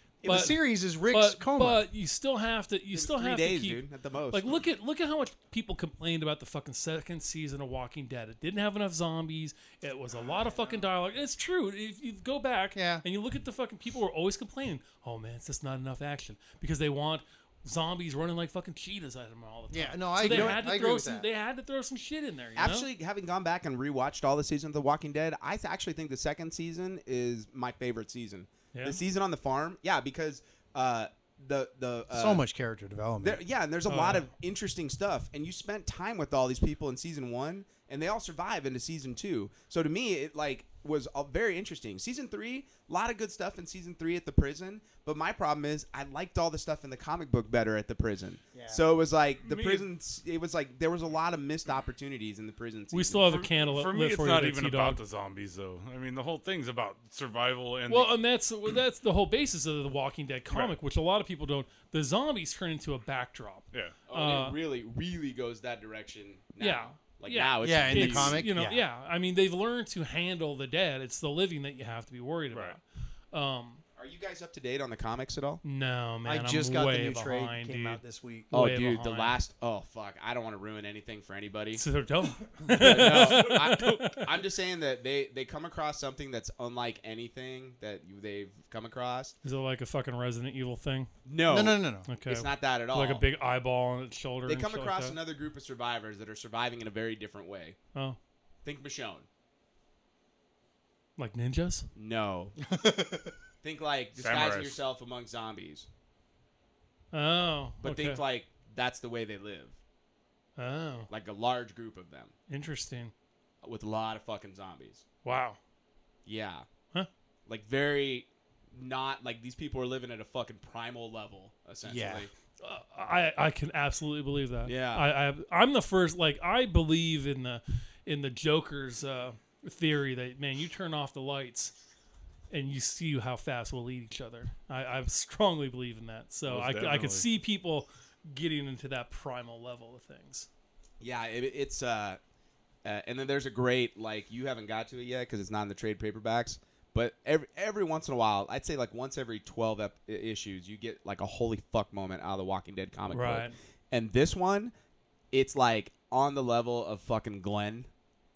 the But- series is Rick's But, coma. but you still have to. You still three have days, to keep. dude, at the Oh, most. Like look at look at how much people complained about the fucking second season of Walking Dead. It didn't have enough zombies. It was a lot of fucking dialogue. It's true. If you go back Yeah. and you look at the fucking people were always complaining, "Oh man, it's just not enough action" because they want zombies running like fucking cheetahs at them all the time. Yeah, no, I so they agree- had to I agree throw with some that. they had to throw some shit in there, you know? actually, having gone back and rewatched all the seasons of The Walking Dead, I th- actually think the second season is my favorite season. Yeah? The season on the farm, yeah, because uh, the the uh, so much character development. There, yeah, and there's a lot yeah. of interesting stuff, and you spent time with all these people in season one, and they all survive into season two. So to me, it like was uh, very interesting. Season three, a lot of good stuff in season three at the prison. But my problem is, I liked all the stuff in the comic book better at the prison. So it was like the Me- prison. It was like there was a lot of missed opportunities in the prison. Season. We still have a candle For lit me, it's for you not there, even T-Dog. about the zombies, though. I mean, the whole thing's about survival and Well, um, the- and that's well, that's the whole basis of the Walking Dead comic, Right. which a lot of people don't. The zombies turn into a backdrop. yeah. Oh, Uh, it really, really goes that direction. Now. Yeah. Like Yeah. now, it's Yeah, in the huge. comic- You know, Yeah. yeah. I mean, they've learned to handle the dead. It's the living that you have to be worried about. Right. Um, Are you guys up to date on the comics at all? no, man, I just am got way the new trade behind, came dude. out this week. Oh, Way dude, the behind. last. Oh, fuck! I don't want to ruin anything for anybody. So don't. But no, I, I'm just saying that they they come across something that's unlike anything that you, they've come across. Is it like a fucking Resident Evil thing? No, No, no, no, no. Okay. it's not that at all. Like a big eyeball on its shoulder. They and come shit like across that? another group of survivors that are surviving in a very different way. Oh, Think Michonne. like ninjas? No. think like disguising Samurais. yourself among zombies, Oh, but okay. think like that's the way they live, oh, like a large group of them interesting. with a lot of fucking zombies. Wow. Yeah. Huh. Like very not like these people are living at a fucking primal level essentially. Yeah. I, I can absolutely believe that. Yeah. I, I I'm the first like I believe in the in the Joker's uh, theory that man, you turn off the lights and you see how fast we'll eat each other. I, I strongly believe in that. So Most I, c- I definitely. could see people getting into that primal level of things. Yeah, it, it's uh, uh, and then there's a great like you haven't got to it yet because it's not in the trade paperbacks. But every every once in a while, I'd say like once every twelve ep- i- issues, you get like a holy fuck moment out of the Walking Dead comic Right. book. And this one, it's like on the level of fucking Glenn.